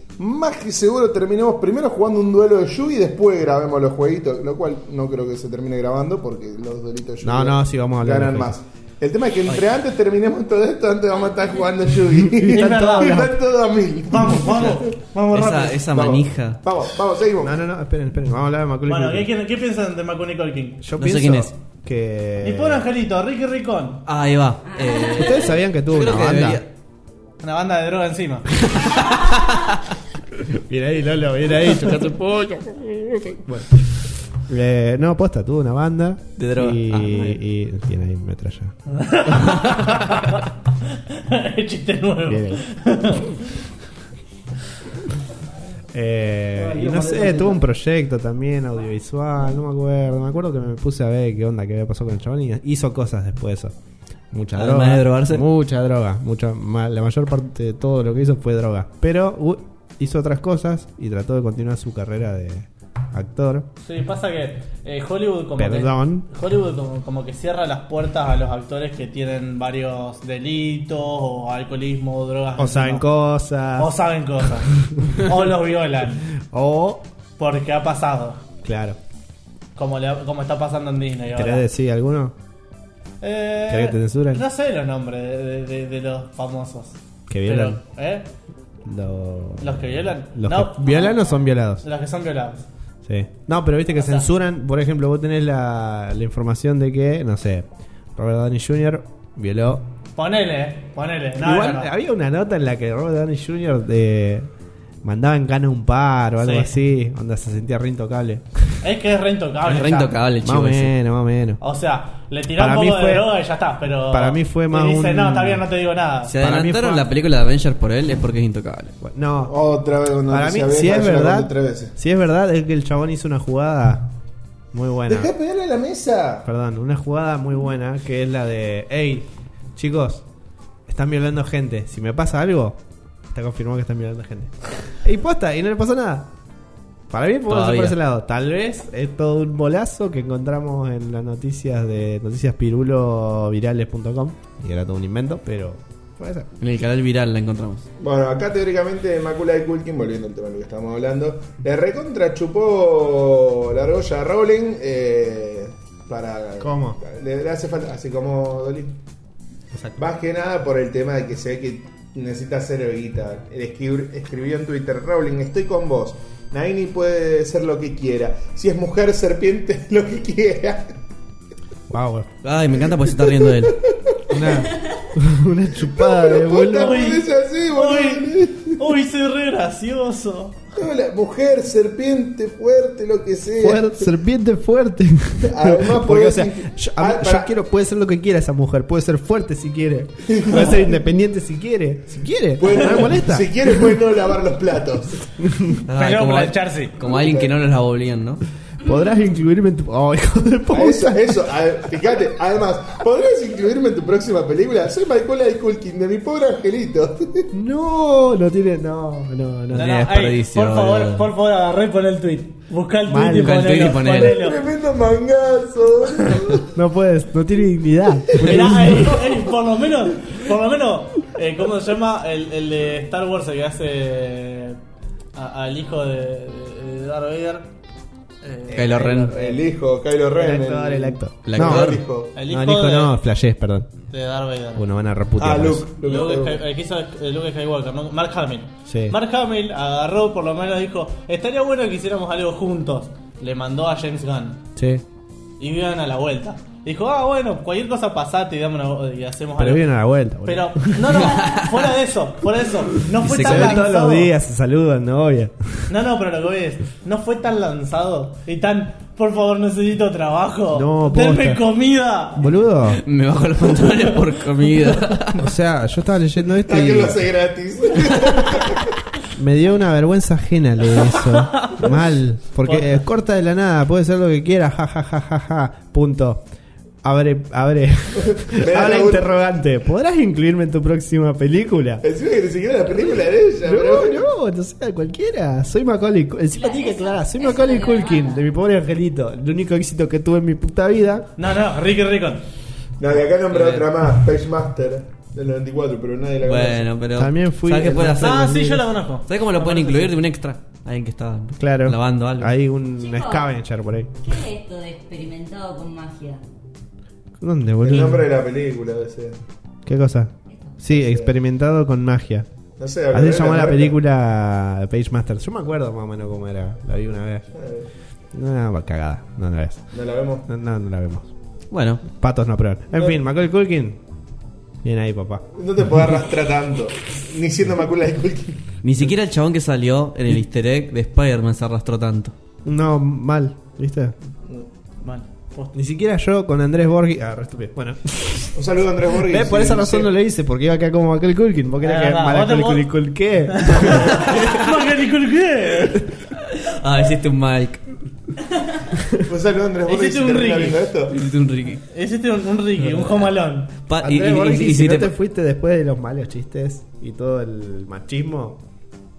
más que seguro terminemos primero jugando un duelo de Yu y después grabemos los jueguitos, lo cual no creo que se termine grabando porque los duelitos de Yu No, no, sí, vamos a hablar ganan de los más. El tema es que entre antes terminemos todo esto, antes vamos a estar jugando Yugi. Es verdad, Están todos a mil. Vamos, vamos, vamos Esa, rápido. esa Vamos. manija. Vamos, vamos, seguimos. No, no, no, esperen, esperen. Vamos a hablar de Macaulay Bueno, ¿qué, Culkin. qué, qué piensan de Macaulay Culkin? Yo No sé pienso quién es. que. Mi pobre angelito, Ricky Ricón. Ah, ahí va. Eh, ¿Ustedes sabían que tuvo creo una que banda? debería- Una banda de droga encima. Bien ahí, Lolo, bien ahí, chocaste un pollo. Bueno. Eh, no, posta, tuvo una banda. De droga. Y, Ah, ahí. y tiene ahí metralla. Chiste nuevo. Bien ahí. Eh, y no sé, tuvo un proyecto también audiovisual, no me acuerdo. Me acuerdo que me puse a ver qué onda, qué había pasado con el chabón y hizo cosas después de eso. Mucha Además droga. de drogarse. Mucha droga. Mucha, ma- la mayor parte de todo lo que hizo fue droga. Pero u- hizo otras cosas y trató de continuar su carrera de actor. Sí, pasa que eh, Hollywood como Perdón. que Hollywood como, como que cierra las puertas a los actores que tienen varios delitos o alcoholismo, o drogas. O saben encima. cosas. O saben cosas. o los violan. O, Porque ha pasado. claro. Como, le ha- como está pasando en Disney ahora. ¿Querés decir alguno? Eh, ¿Querés que te censuren? No sé los nombres de, de- de- de los famosos. Que violan. Pero, ¿eh? lo- Los que violan. los no, que violan o son violados. Los que son violados. Sí. No, pero viste que O sea- censuran, por ejemplo, vos tenés la, la información de que, no sé, Robert Downey Jr. violó. Ponele, eh, ponele. No, Igual no, no. había una nota en la que Robert Downey Jr. de- mandaba en cana un par o algo Sí. así, donde se sentía re intocable. Es que es re intocable. Es re ya. intocable, Más o chico. ese. menos, más o menos. O sea, le tiró Para un poco mí de fue- droga y ya está, pero. para mí fue más Y dice, un- no, está bien, no te digo nada. Si Para mí adelantaron fue- la película de Avengers por él es porque es intocable. Bueno, No, Otra vez una para mí, noticia si vieja, es yo la conté verdad, tres veces. si es verdad, es que el chabón hizo una jugada muy buena. Dejá de pegarle a la mesa. Perdón, una jugada muy buena que es la de, hey, chicos, están violando gente. Si me pasa algo, está confirmado que están violando gente. Y posta, y no le pasó nada. Para mí, por Todavía. por ese lado. Tal vez es todo un bolazo que encontramos en las noticias de noticiaspirulovirales.com. Y era todo un invento, pero puede ser. En el canal viral la encontramos. Bueno, acá teóricamente Maculay Culkin, volviendo al tema de lo que estábamos hablando, le recontra chupó la argolla a Rowling eh, para... ¿Cómo? Le, le hace falta, así como Dolly. Más que nada por el tema de que se ve que necesita hacer guita. Él escri- escribió en Twitter, Rowling, estoy con vos. Naini puede ser lo que quiera. Si es mujer, serpiente, lo que quiera. Power. Ay, me encanta porque se está riendo de él. Una, una chupada de Puta, boludo. ¿por qué es así, boludo? Uy, uy, soy re gracioso. Hola, mujer, serpiente, fuerte, lo que sea. Fuerte, serpiente fuerte. Además, Porque, o podés sea, inclu- yo, Ah, yo pará. quiero, puede ser lo que quiera esa mujer, puede ser fuerte si quiere, puede ser independiente si quiere, si quiere, Puede- no me molesta. Si quiere, puede no lavar los platos. Ay, Pero como, plancharse. como alguien que no los la obligan, ¿no? Podrás incluirme en tu. Oh, hijo de puta. Eso, eso, a- fíjate, además, ¿podrías incluirme en tu próxima película? Soy Michael Culkin, de mi pobre angelito. No, no tiene. No, no, no. No, tiene no, ey, desperdicio, por favor, boludo. por favor, agarré y poné el tweet. Buscá el Mal, tweet y buscá el tweet ponelo. y ponelo. ponelo. Tremendo mangazo. No puedes, no tiene dignidad. Mirá, ey, ey, por lo menos, por lo menos, eh, ¿cómo se llama? El, el de Star Wars, el que hace a- al hijo de, de- de Darth Vader. Eh, Kylo Ren. El hijo, Kylo Ren. El actor, el actor. El No, actor. El hijo. El no, hijo, Nico, de, no, flashés, perdón. de Darth Vader. Uno van a reputar. Ah, por Luke. eso. Luke Luke, Sky- Skywalker. el que hizo eh, Luke Skywalker, ¿no? Mark Hamill. Sí. Mark Hamill agarró, por lo menos dijo, estaría bueno que hiciéramos algo juntos. Le mandó a James Gunn Sí. Ah, y vivan a la vuelta. Dijo, ah, bueno, cualquier cosa pasate y, dame una- y hacemos Pero algo. vienen a la vuelta, boludo. Pero, no, no, fuera de eso, fuera de eso. No Y fue Se se tan ven lanzado. todos los días, se saludan, no obvia. No, no, pero lo que ves, no fue tan lanzado y tan, por favor, necesito trabajo. No, Denme posta. comida. Boludo. Me bajo los pantalones por comida. O sea, yo estaba leyendo esto Ah, y. que lo hace gratis. Me dio una vergüenza ajena lo de eso. Mal. Porque eh, corta de la nada, puede ser lo que quiera, ja ja ja ja ja. Punto. Abre, abre. Me da abre laburo. interrogante. ¿Podrás incluirme en tu próxima película? Encima que ni siquiera la película de ella, No, bro. no, no sea cualquiera. Soy Macaulay. Cul- Encima tiene que aclarar. Soy Macaulay Culkin, de mi pobre angelito. El único éxito que tuve en mi puta vida. No, no, Ricky Ricon. No, de acá nombra otra más, Page Master, del 94, pero nadie la conoce. Bueno, pero. También fui ¿Sabes qué el puede hacer? Pues doctor Ah, sí, yo la conozco. ¿Sabes cómo lo pueden incluir de un extra? Alguien que está Claro. lavando algo. Hay un Chicos. scavenger por ahí. ¿Qué es esto de experimentado con magia? ¿Dónde, El boludo? nombre de la película, o sea. ¿Qué cosa? Sí, eh, experimentado con magia. No sé, Así hablaré se llamó de la marca. película Page Master. Yo me acuerdo más o menos cómo era. La vi una vez. Eh, No, va, cagada. No la ves. No la vemos. No, no, no la vemos. Bueno, Patos no prueban. En No. fin, Macaulay Culkin. Bien ahí, papá. No te puedo arrastrar tanto. Ni siendo Maculay Culkin. ni siquiera el chabón que salió en el easter egg de Spider-Man se arrastró tanto. No, mal. ¿Viste? Bueno, posta. Ni siquiera yo con Andrés Borges. Ah, re estúpido. Bueno. Un saludo a Andrés Borges. Eh, por Sí, esa razón sí. no le hice, porque iba acá como Macaulay Culkin. Porque Ah, era que verdad. Macaulay Vos te- Culkin, ¿qué? Macaulay Culkin. Ah, hiciste un Mike. Un saludo a Andrés Borges. Hiciste un si termina Ricky. viendo esto. Hiciste un Ricky. Hiciste un, un Ricky, un jomalón. Pa- y- Andrés y- y- Borges, y si si no te- te fuiste después de los malos chistes y todo el machismo,